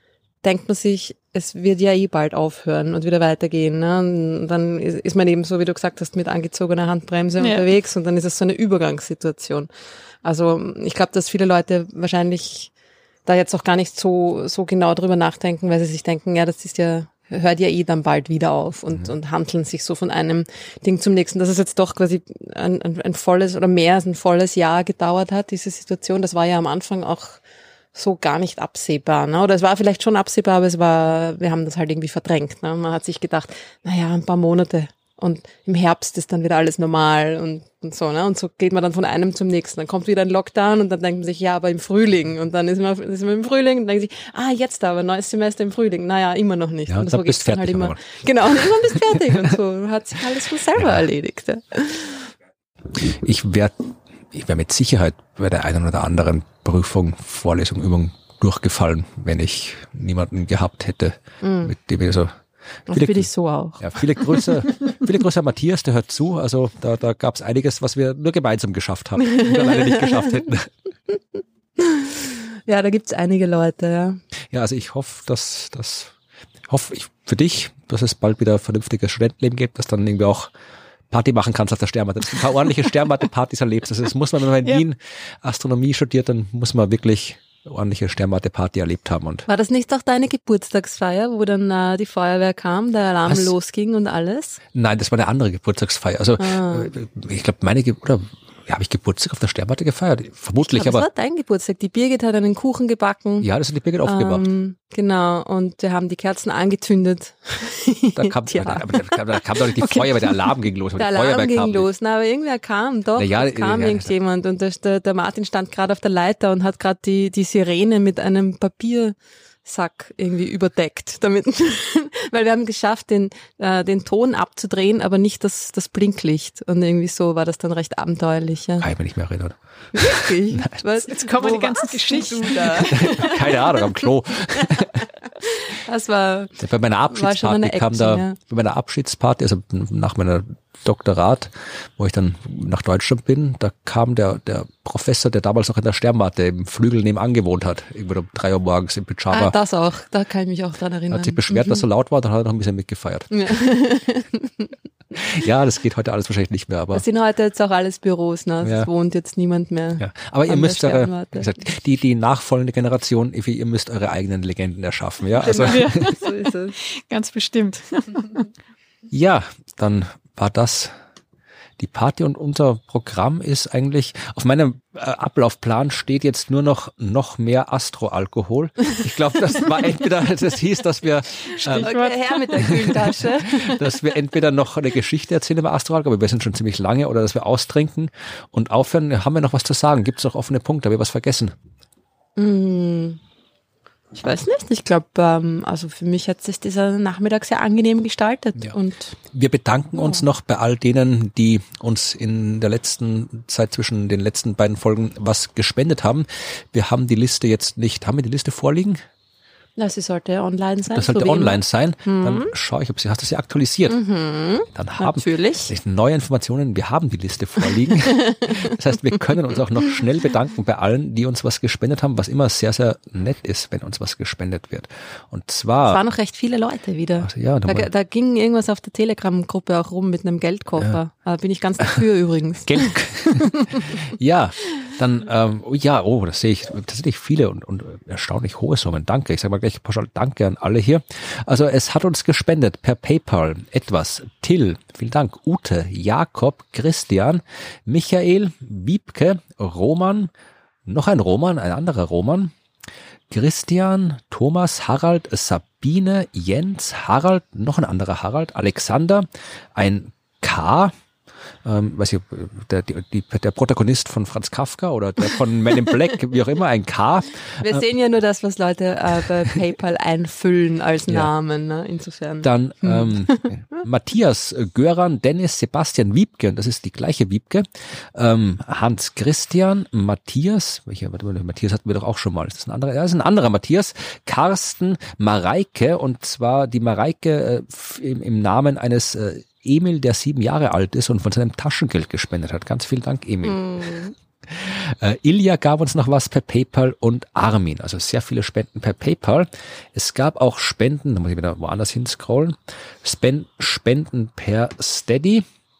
denkt man sich, es wird ja eh bald aufhören und wieder weitergehen. Ne? Und dann ist, ist man eben so, wie du gesagt hast, mit angezogener Handbremse Ja. unterwegs und dann ist es so eine Übergangssituation. Also ich glaube, dass viele Leute wahrscheinlich da jetzt auch gar nicht so, so genau drüber nachdenken, weil sie sich denken, ja, das ist ja hört ja eh dann bald wieder auf und, Mhm. und handeln sich so von einem Ding zum nächsten. Dass es jetzt doch quasi ein, ein, ein volles oder mehr als ein volles Jahr gedauert hat, diese Situation, das war ja am Anfang auch so gar nicht absehbar. Ne? Oder es war vielleicht schon absehbar, aber es war, wir haben das halt irgendwie verdrängt. Ne? Man hat sich gedacht, naja, ein paar Monate und im Herbst ist dann wieder alles normal und, und so. Ne? Und so geht man dann von einem zum nächsten. Dann kommt wieder ein Lockdown und dann denkt man sich, ja, aber im Frühling. Und dann ist man, ist man im Frühling und denkt sich, ah, jetzt aber, neues Semester im Frühling. Naja, immer noch nicht. Ja, und so bist dann halt fertig immer. aber. Genau, und irgendwann bist fertig und so. Hat sich alles von selber erledigt. Ja. Ich werde ich wär mit Sicherheit bei der einen oder anderen Prüfung, Vorlesung, Übung durchgefallen, wenn ich niemanden gehabt hätte, mit dem ich so Das Viele- bin ich so auch. ja, viele Grüße, viele Grüße an Matthias, der hört zu. Also da, da gab es einiges, was wir nur gemeinsam geschafft haben und wir alleine nicht geschafft hätten. Ja, da gibt's einige Leute, ja. Ja, also ich hoffe, dass das hoffe ich für dich, dass es bald wieder vernünftiges Studentenleben gibt, dass dann irgendwie auch Party machen kannst auf der Sternmatte, dass du ein paar ordentliche Sternmatte-Partys erlebst. Also das muss man, wenn man in Ja. Wien Astronomie studiert, dann muss man wirklich ordentliche Sternmatte-Party erlebt haben. Und War das nicht auch deine Geburtstagsfeier, wo dann äh, die Feuerwehr kam, der Alarm Was? losging und alles? nein, das war eine andere Geburtstagsfeier. Also Ah. äh, ich glaube, meine Ge oder ja, habe ich Geburtstag auf der Sternmatte gefeiert? Vermutlich, Aber das war dein Geburtstag. Die Birgit hat einen Kuchen gebacken. ja, das hat die Birgit aufgebracht. Ähm, genau, und wir haben die Kerzen angezündet. Da kam, Tja. aber da, kam- da kam doch nicht die Feuerwehr, der Alarm ging los. Der Alarm Feuerwehr ging los. Na, aber irgendwer kam, doch. Na ja, es kam ja, irgendjemand und der, der, Martin stand gerade auf der Leiter und hat gerade die, die Sirene mit einem Papiersack irgendwie überdeckt, damit, weil wir haben geschafft, den, äh, den Ton abzudrehen, aber nicht das, das Blinklicht. Und irgendwie so war das dann recht abenteuerlich. Ja. Ich mich nicht mehr erinnern. Wirklich? Was? Jetzt kommen Wo die ganzen Geschichten. Da? Keine Ahnung, am Klo. Das war, Bei meiner War schon Abschiedsparty eine kam Action, da, ja. bei meiner Abschiedsparty, also nach meiner Doktorat, wo ich dann nach Deutschland bin, da kam der, der Professor, der damals noch in der Sternwarte im Flügel nebenan gewohnt hat, irgendwann um drei Uhr morgens im Pyjama, ah, das auch, da kann ich mich auch dran erinnern. hat sich beschwert, dass so laut war, dann hat er noch ein bisschen mitgefeiert. Ja. Ja, das geht heute alles wahrscheinlich nicht mehr, aber Das sind heute jetzt auch alles Büros, ne? Es Ja. wohnt jetzt niemand mehr. ja. Aber ihr müsst eure, wie gesagt, die, die nachfolgende Generation, ihr müsst eure eigenen Legenden erschaffen, ja. Also, Ja, So ist es. ganz bestimmt. Ja, dann war das die Party und unser Programm ist eigentlich, auf meinem äh, Ablaufplan steht jetzt nur noch noch mehr Astroalkohol. Ich glaube, das war entweder, das hieß, dass wir, ähm, Okay, her mit der Kühltasche. dass wir entweder noch eine Geschichte erzählen über Astroalkohol, aber wir sind schon ziemlich lange, oder dass wir austrinken und aufhören. Haben wir noch was zu sagen? Gibt es noch offene Punkte? Haben wir was vergessen? Hm. Ich weiß nicht. Ich glaube, ähm, also für mich hat sich dieser Nachmittag sehr angenehm gestaltet. Ja. Und Wir bedanken uns noch bei all denen, die uns in der letzten Zeit zwischen den letzten beiden Folgen was gespendet haben. Wir haben die Liste jetzt nicht, haben wir die Liste vorliegen? Na, sie sollte online sein. Das sollte so online sein. Dann schaue ich, ob sie, hast du sie aktualisiert? Mhm. Dann haben Natürlich. neue Informationen, wir haben die Liste vorliegen. das heißt, wir können uns auch noch schnell bedanken bei allen, die uns was gespendet haben, was immer sehr, sehr nett ist, wenn uns was gespendet wird. Und Es zwar, waren noch recht viele Leute wieder. Also ja, da da, da ging irgendwas auf der Telegram-Gruppe auch rum mit einem Geldkoffer. Da bin ich ganz dafür übrigens. Ja, dann, ähm, oh ja, oh, das sehe ich tatsächlich viele und, und erstaunlich hohe Summen. Danke. Ich sage mal gleich pauschal Danke an alle hier. Also es hat uns gespendet per PayPal etwas. Till, vielen Dank. Ute, Jakob, Christian, Michael, Wiebke, Roman, noch ein Roman, ein anderer Roman, Christian, Thomas, Harald, Sabine, Jens, Harald, noch ein anderer Harald, Alexander, ein K, ähm, weiß ich, der, die, der Protagonist von Franz Kafka oder der von Men in Black, wie auch immer, ein K. Wir sehen ja nur das, was Leute äh, bei PayPal einfüllen als Ja. Namen. Ne? Insofern. Dann ähm, Matthias, äh, Göran, Dennis, Sebastian Wiebke, und das ist die gleiche Wiebke, ähm, Hans Christian, Matthias, welcher, warte mal, Matthias hatten wir doch auch schon mal, ist das ein anderer? Ja, das ist ein anderer Matthias, Carsten, Mareike, und zwar die Mareike äh, im, im Namen eines äh, Emil, der sieben Jahre alt ist und von seinem Taschengeld gespendet hat. Ganz vielen Dank, Emil. Äh, Ilja gab uns noch was per PayPal und Armin. Also sehr viele Spenden per PayPal. Es gab auch Spenden, da muss ich wieder woanders hinscrollen. Spen Spenden per Steady.